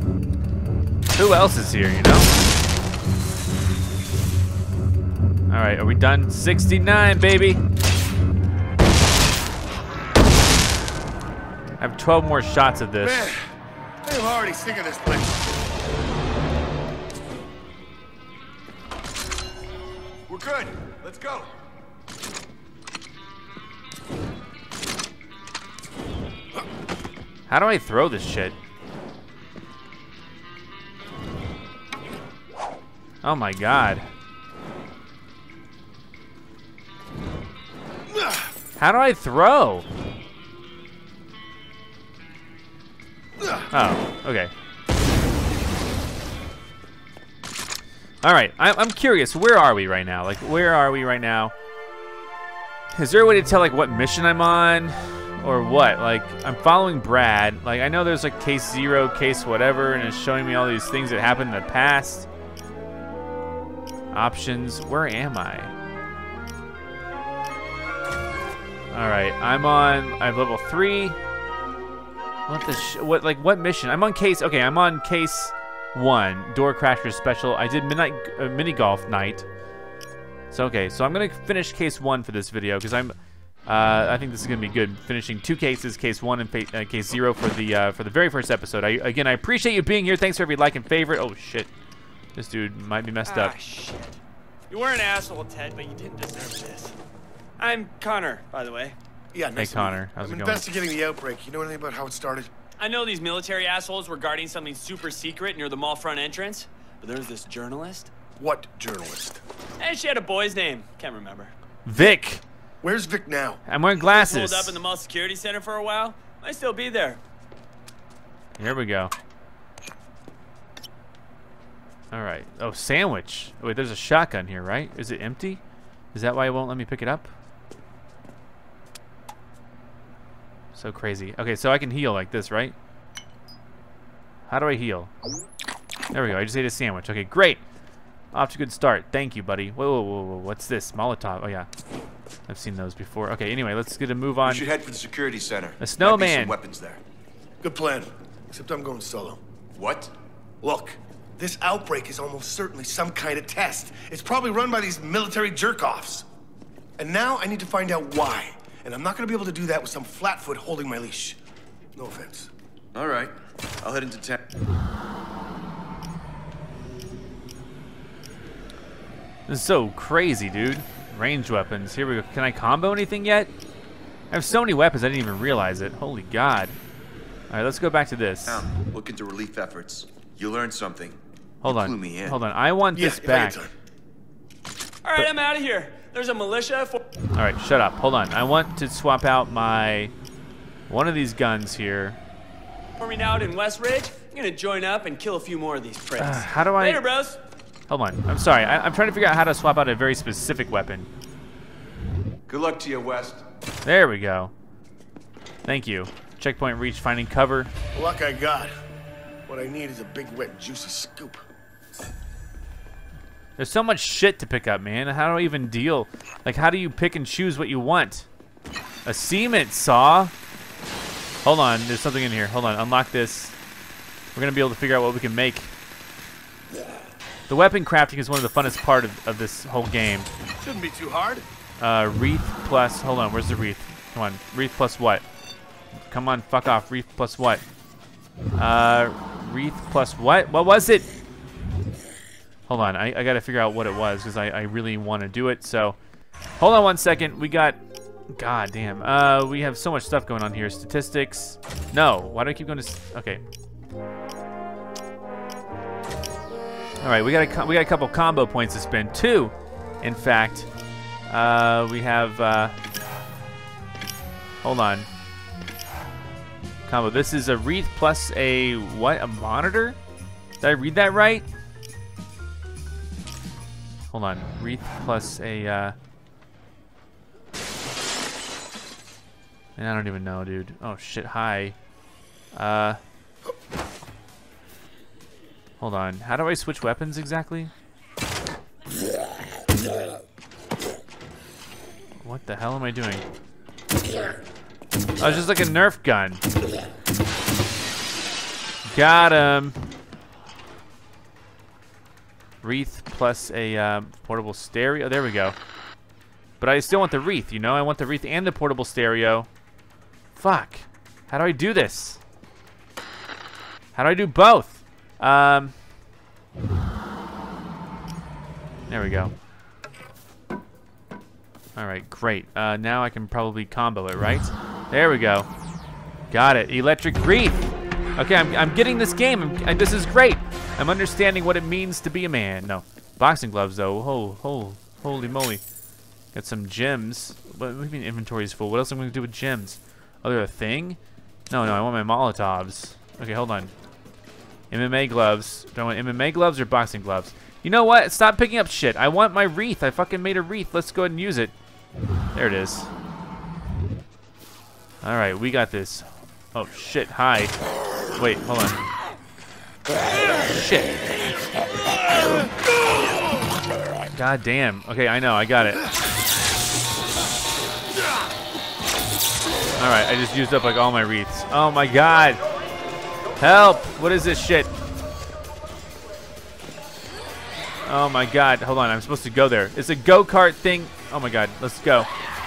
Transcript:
Who else is here, you know? All right, are we done? 69, baby. I have 12 more shots of this. Man, I'm already sick of this place. Let's go. How do I throw this shit? Oh my god. How do I throw? Oh, okay. All right, I'm, I'm curious. Where are we right now? Like, where are we right now? Is there a way to tell like what mission I'm on, or what? Like, I'm following Brad. Like, I know there's like case zero, case whatever, and it's showing me all these things that happened in the past. Options. Where am I? All right, I'm on. I have level three. What the? What like what mission? I'm on case. Okay, I'm on case one. Door Crasher special. I did midnight uh, mini golf night. So okay, so I'm gonna finish case one for this video because I'm. Uh, I think this is gonna be good. Finishing two cases, case one and uh, case zero for the uh, for the very first episode. I, again, I appreciate you being here. Thanks for every like and favorite. Oh shit, this dude might be messed ah, up. shit. You were an asshole, Ted, but you didn't deserve this. I'm Connor, by the way. Yeah, Hey nice to meet Connor, how's I'm it going? investigating the outbreak. You know anything about how it started? I know these military assholes were guarding something super secret near the mall front entrance, but there's this journalist. What journalist? And she had a boy's name. Can't remember. Vic. Where's Vic now? I'm wearing glasses. Pulled glasses. up in the mall security center for a while. Might still be there. Here we go. All right. Oh, sandwich. Wait, there's a shotgun here, right? Is it empty? Is that why it won't let me pick it up? So crazy. Okay, so I can heal like this, right? How do I heal? There we go. I just ate a sandwich. Okay, great. Off to a good start. Thank you, buddy. Whoa, whoa, whoa, whoa. What's this? Molotov. Oh, yeah. I've seen those before. Okay, anyway, let's get a move on. You should head for the security center. A Might be snowman. some weapons there. Good plan. Except I'm going solo. What? Look, this outbreak is almost certainly some kind of test. It's probably run by these military jerk-offs. And now I need to find out why. And I'm not gonna be able to do that with some flatfoot holding my leash. No offense. All right. I'll head into town. This is so crazy, dude. Range weapons. Here we go. Can I combo anything yet? I have so many weapons, I didn't even realize it. Holy God. All right, let's go back to this. Town. Look into relief efforts. You learned something. Hold you on. Me in. Hold on. I want Yeah, this if back. get time. All right, I'm out of here. There's a militia for. All right, shut up. Hold on. I want to swap out my one of these guns here. For me now out in West Ridge. I'm gonna join up and kill a few more of these pricks. Uh, how do I- Later, bros. Hold on. I'm sorry. I, I'm trying to figure out how to swap out a very specific weapon. Good luck to you, West. There we go. Thank you. Checkpoint reach, finding cover. The luck I got. What I need is a big, wet, juicy scoop. There's so much shit to pick up, man. How do I even deal? Like, how do you pick and choose what you want? A cement saw? Hold on, there's something in here. Hold on, unlock this. We're gonna be able to figure out what we can make. The weapon crafting is one of the funnest part of, of this whole game. Shouldn't be too hard. Uh, wreath plus, hold on, where's the wreath? Come on, wreath plus what? Come on, fuck off, wreath plus what? Uh, wreath plus what? What was it? Hold on, I, I gotta figure out what it was because I, I really want to do it. So, hold on one second. We got, god damn. Uh, we have so much stuff going on here. Statistics. No, why do I keep going to? Okay. All right, we got a we got a couple combo points to spend. Two, in fact. Uh, we have. Uh, hold on. Combo. This is a wreath plus a what? A monitor? Did I read that right? Hold on. Wreath plus a. Uh, and I don't even know, dude. Oh shit. Hi. Uh. Hold on. How do I switch weapons exactly? What the hell am I doing? Oh, it's just like a Nerf gun. Got him. Wreath plus a um, portable stereo. There we go. But I still want the wreath, you know? I want the wreath and the portable stereo. Fuck. How do I do this? How do I do both? Um. There we go. All right, great. Uh, now I can probably combo it, right? There we go. Got it. Electric wreath. Okay, I'm, I'm getting this game. And this is great. I'm understanding what it means to be a man. No, boxing gloves though. Oh, oh, holy moly. Got some gems. What, what do you mean inventory's full? What else am I gonna do with gems? Oh, they're a thing? No, no, I want my Molotovs. Okay, hold on. MMA gloves. Do I want MMA gloves or boxing gloves? You know what? Stop picking up shit. I want my wreath. I fucking made a wreath. Let's go ahead and use it. There it is. All right, we got this. Oh shit! Hi. Wait, hold on. Shit. God damn. Okay, I know. I got it. All right, I just used up like all my wreaths. Oh my god. Help! What is this shit? Oh my god. Hold on. I'm supposed to go there. It's a go-kart thing. Oh my god. Let's go.